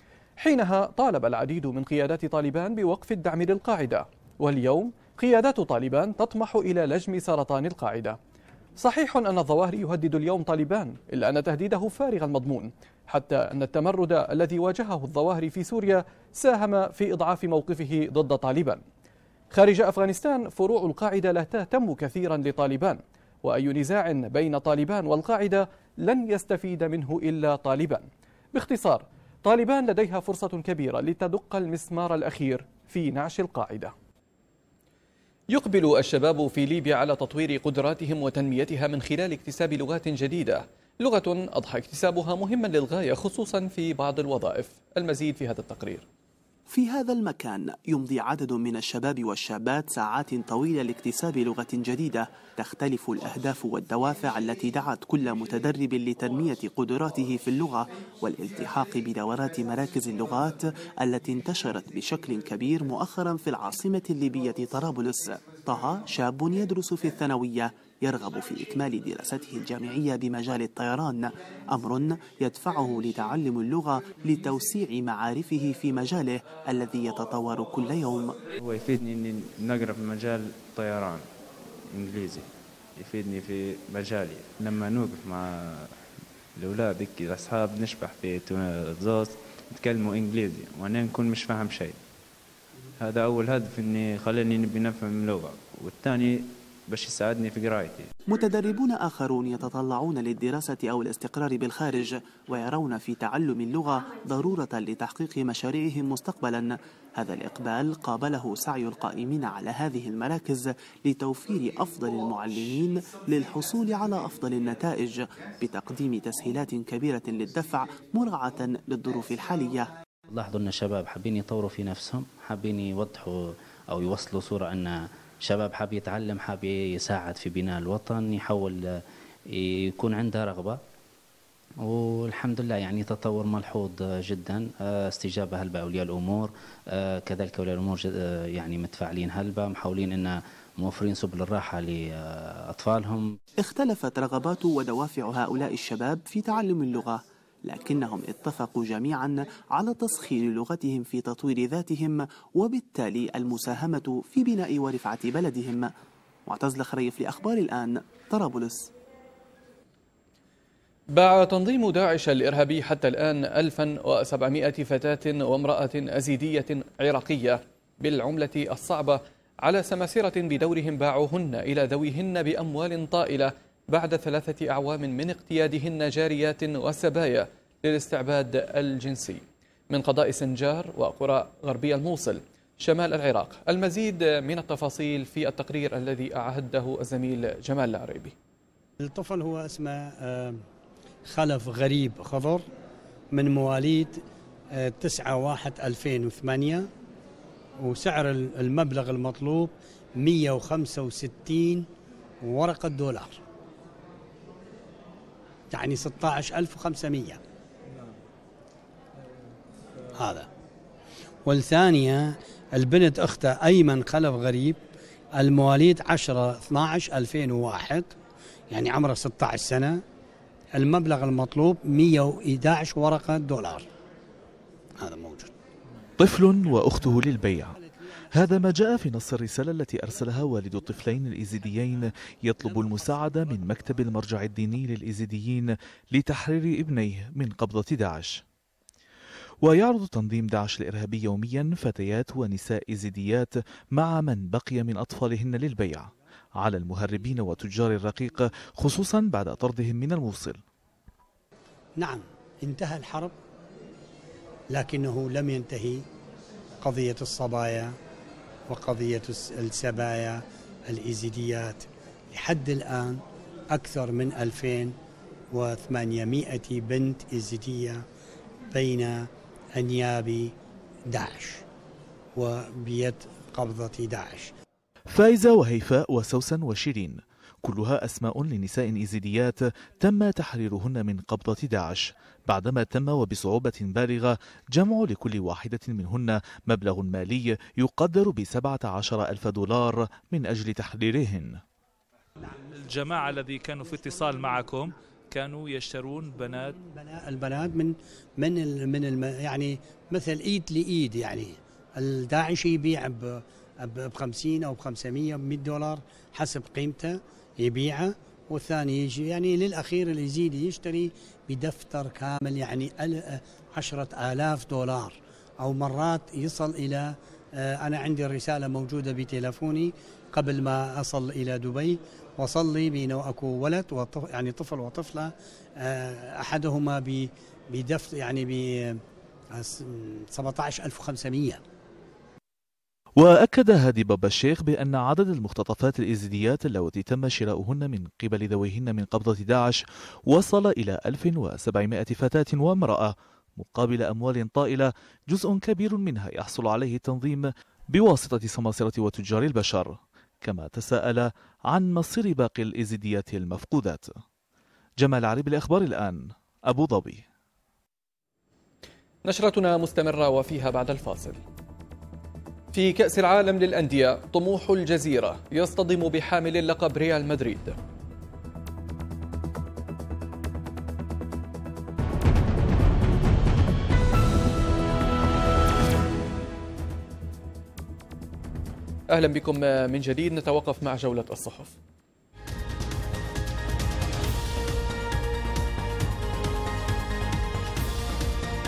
حينها طالب العديد من قيادات طالبان بوقف الدعم للقاعدة واليوم قيادات طالبان تطمح إلى لجم سرطان القاعدة. صحيح أن الظواهر يهدد اليوم طالبان إلا أن تهديده فارغ المضمون حتى أن التمرد الذي واجهه الظواهر في سوريا ساهم في إضعاف موقفه ضد طالبان. خارج أفغانستان فروع القاعدة لا تهتم كثيرا لطالبان وأي نزاع بين طالبان والقاعدة لن يستفيد منه إلا طالبان. باختصار طالبان لديها فرصة كبيرة لتدق المسمار الأخير في نعش القاعدة. يقبل الشباب في ليبيا على تطوير قدراتهم وتنميتها من خلال اكتساب لغات جديدة. لغة أضحى اكتسابها مهما للغاية خصوصا في بعض الوظائف. المزيد في هذا التقرير. في هذا المكان يمضي عدد من الشباب والشابات ساعات طويلة لاكتساب لغة جديدة. تختلف الأهداف والدوافع التي دعت كل متدرب لتنمية قدراته في اللغة والالتحاق بدورات مراكز اللغات التي انتشرت بشكل كبير مؤخرا في العاصمة الليبية طرابلس. طه شاب يدرس في الثانوية. يرغب في إكمال دراسته الجامعية بمجال الطيران أمر يدفعه لتعلم اللغة لتوسيع معارفه في مجاله الذي يتطور كل يوم. هو يفيدني أني نقرأ في مجال الطيران إنجليزي. يفيدني في مجالي. لما نوقف مع الأولاد الأصحاب نشبح في زوز نتكلموا إنجليزي وأنا نكون مش فاهم شيء. هذا أول هدف إني خلاني نبي نفهم اللغة والثاني باش يساعدني في قرايتي. متدربون آخرون يتطلعون للدراسة أو الاستقرار بالخارج ويرون في تعلم اللغة ضرورة لتحقيق مشاريعهم مستقبلا. هذا الإقبال قابله سعي القائمين على هذه المراكز لتوفير أفضل المعلمين للحصول على أفضل النتائج بتقديم تسهيلات كبيرة للدفع مراعاة للظروف الحالية. لاحظوا أن الشباب حابين يطوروا في نفسهم حابين يوضحوا أو يوصلوا صورة أن شباب حاب يتعلم حاب يساعد في بناء الوطن يحاول يكون عنده رغبة. والحمد لله يعني تطور ملحوظ جدا استجابة هلبة أولياء الأمور كذلك أولياء الأمور يعني متفاعلين هلبة محاولين أن موفرين سبل الراحة لأطفالهم. اختلفت رغبات ودوافع هؤلاء الشباب في تعلم اللغة. لكنهم اتفقوا جميعا على تسخير لغتهم في تطوير ذاتهم وبالتالي المساهمة في بناء ورفعة بلدهم. معتز الخريف لأخبار الآن طرابلس. باع تنظيم داعش الإرهابي حتى الآن 1700 فتاة وامرأة أزيدية عراقية بالعملة الصعبة على سماسرة بدورهم باعوهن إلى ذويهن بأموال طائلة بعد ثلاثة أعوام من اقتيادهن جاريات وسبايا للاستعباد الجنسي من قضاء سنجار وقرى غربي الموصل شمال العراق. المزيد من التفاصيل في التقرير الذي أعده الزميل جمال العريبي. الطفل هو اسمه آه، خلف غريب خضر من مواليد 9 1 2008 وسعر المبلغ المطلوب 165 ورقة دولار. يعني 16500 هذا. والثانية البنت أخته أيمن خلف غريب المواليد 10 12 2001 يعني عمره 16 سنة. المبلغ المطلوب 111 ورقة دولار. هذا موجود. طفل وأخته للبيع. هذا ما جاء في نص الرسالة التي أرسلها والد الطفلين الإيزيديين يطلب المساعدة من مكتب المرجع الديني للإيزيديين لتحرير ابنيه من قبضة داعش. ويعرض تنظيم داعش الإرهابي يوميا فتيات ونساء إيزيديات مع من بقي من أطفالهن للبيع على المهربين وتجار الرقيق خصوصا بعد طردهم من الموصل. نعم انتهى الحرب لكنه لم ينتهي. قضية الصبايا وقضية السبايا الإيزيديات. لحد الآن أكثر من 2800 بنت إيزيدية بين أنياب داعش وبيد قبضة داعش. فايزة وهيفاء وسوسن وشيرين. كلها أسماء لنساء إيزيديات تم تحريرهن من قبضة داعش. بعدما تم وبصعوبة بالغة جمع لكل واحدة منهن مبلغ مالي يقدر بسبعة عشر ألف دولار من أجل تحريرهن. الجماعة الذي كانوا في اتصال معكم كانوا يشترون بنات البنات من من من الم يعني مثل إيد لإيد يعني. الداعشي يبيع ب 50 أو ب 500 100 دولار حسب قيمته. يبيعه والثاني يجي يعني للأخير اللي يزيد يشتري بدفتر كامل يعني عشرة آلاف دولار. أو مرات يصل إلى آه، أنا عندي الرسالة موجودة بتلفوني قبل ما أصل إلى دبي. وصل لي بأنه أكو ولد وطف يعني طفل وطفلة آه، أحدهما بدفتر يعني ب 17500 وأكد هادي بابا الشيخ بأن عدد المختطفات الإزيديات اللواتي تم شراؤهن من قبل ذويهن من قبضة داعش وصل إلى 1700 فتاة وامرأة مقابل أموال طائلة جزء كبير منها يحصل عليه التنظيم بواسطة سماسرة وتجار البشر كما تساءل عن مصير باقي الإزيديات المفقودات. جمال عريب الأخبار الآن أبو ظبي. نشرتنا مستمرة وفيها بعد الفاصل. في كأس العالم للأندية طموح الجزيرة يصطدم بحامل اللقب ريال مدريد. أهلا بكم من جديد نتوقف مع جولة الصحف.